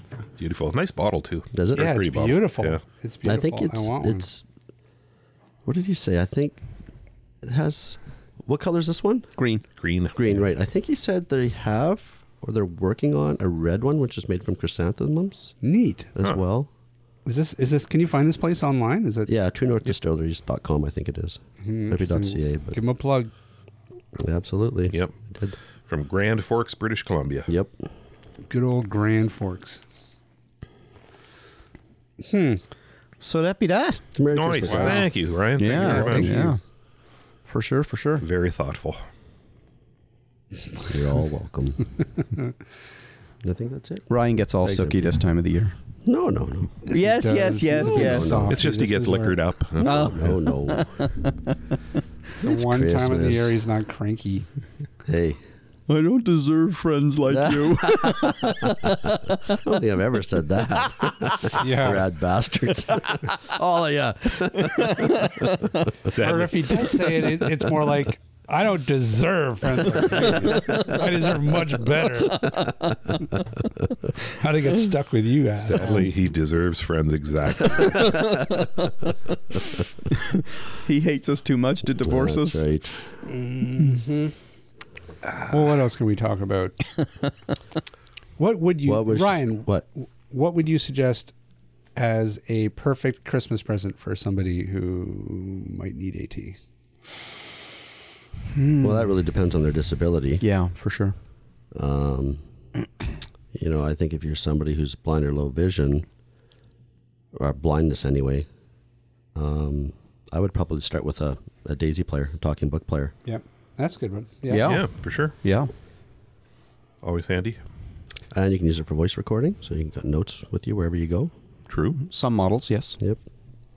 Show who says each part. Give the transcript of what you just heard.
Speaker 1: Beautiful. Nice bottle too.
Speaker 2: Does it?
Speaker 1: Very
Speaker 3: yeah it's
Speaker 1: pretty bottle.
Speaker 3: beautiful.
Speaker 1: Yeah.
Speaker 3: It's beautiful.
Speaker 2: I think it's
Speaker 3: want one.
Speaker 2: it's. What did he say? I think it has. What color is this one?
Speaker 4: Green.
Speaker 1: Green.
Speaker 2: Green, right? I think he said they have or they're working on a red one, which is made from chrysanthemums
Speaker 3: neat.
Speaker 2: as
Speaker 1: Huh.
Speaker 2: well.
Speaker 3: Is this is this? Can you find this place online? Is it?
Speaker 2: Yeah, truenorthdistilleries.com, I think it is.
Speaker 3: Mm-hmm.
Speaker 2: Maybe dot .ca,
Speaker 3: Give
Speaker 2: but
Speaker 3: him a plug.
Speaker 2: absolutely.
Speaker 1: Yep.
Speaker 2: Did-
Speaker 1: From Grand Forks, British Columbia.
Speaker 2: Yep.
Speaker 3: Good old Grand Forks.
Speaker 4: So that be that.
Speaker 2: Merry
Speaker 1: Nice.
Speaker 2: Christmas. guys.
Speaker 1: Thank you, Ryan.
Speaker 4: Yeah,
Speaker 1: Thank you very
Speaker 3: thank
Speaker 1: much.
Speaker 3: you.
Speaker 4: yeah. For sure, for sure.
Speaker 1: Very thoughtful.
Speaker 2: You're all welcome. I think that's it.
Speaker 4: Ryan gets all
Speaker 2: Thanks,
Speaker 4: sooky this time of the year.
Speaker 2: No, no, no.
Speaker 4: Yes, yes, yes, yes.
Speaker 3: Soft.
Speaker 1: It's just he
Speaker 3: This
Speaker 1: gets
Speaker 3: is
Speaker 4: uh,
Speaker 3: our-
Speaker 1: liquored up.
Speaker 2: No, no, no.
Speaker 3: It's Oh. the one time of the
Speaker 2: Christmas.
Speaker 3: year he's not cranky.
Speaker 2: Hey,
Speaker 4: I don't deserve friends like you.
Speaker 2: I don't think I've ever said that.
Speaker 3: Yeah.
Speaker 2: Rad bastards.
Speaker 4: Oh,
Speaker 2: all of you.
Speaker 3: Or
Speaker 1: Sadly,
Speaker 3: if he does say it, it, it's more like I don't deserve friends. Like you. I deserve much better. How to get stuck with you, asshole.
Speaker 1: sadly, he deserves friends exactly.
Speaker 4: he hates us too much to divorce
Speaker 2: That's
Speaker 4: us.
Speaker 2: right.
Speaker 3: Well, what else can we talk about? What would you,
Speaker 2: What was
Speaker 3: Ryan?
Speaker 2: What?
Speaker 3: what would you suggest as a perfect Christmas present for somebody who might need AT? mm.
Speaker 2: Well, that really depends on their disability.
Speaker 4: Yeah, for sure.
Speaker 2: Um, you know, I think if you're somebody who's blind or low vision, or blindness anyway, um, I would probably start with a, a Daisy player, a talking book player.
Speaker 3: Yep, that's a good one. Yeah,
Speaker 4: Yeah.
Speaker 1: Yeah, for sure.
Speaker 4: Yeah.
Speaker 1: Always handy.
Speaker 2: And you can use it for voice recording, so you can got notes with you wherever you go.
Speaker 1: True.
Speaker 4: Some models, yes.
Speaker 2: Yep.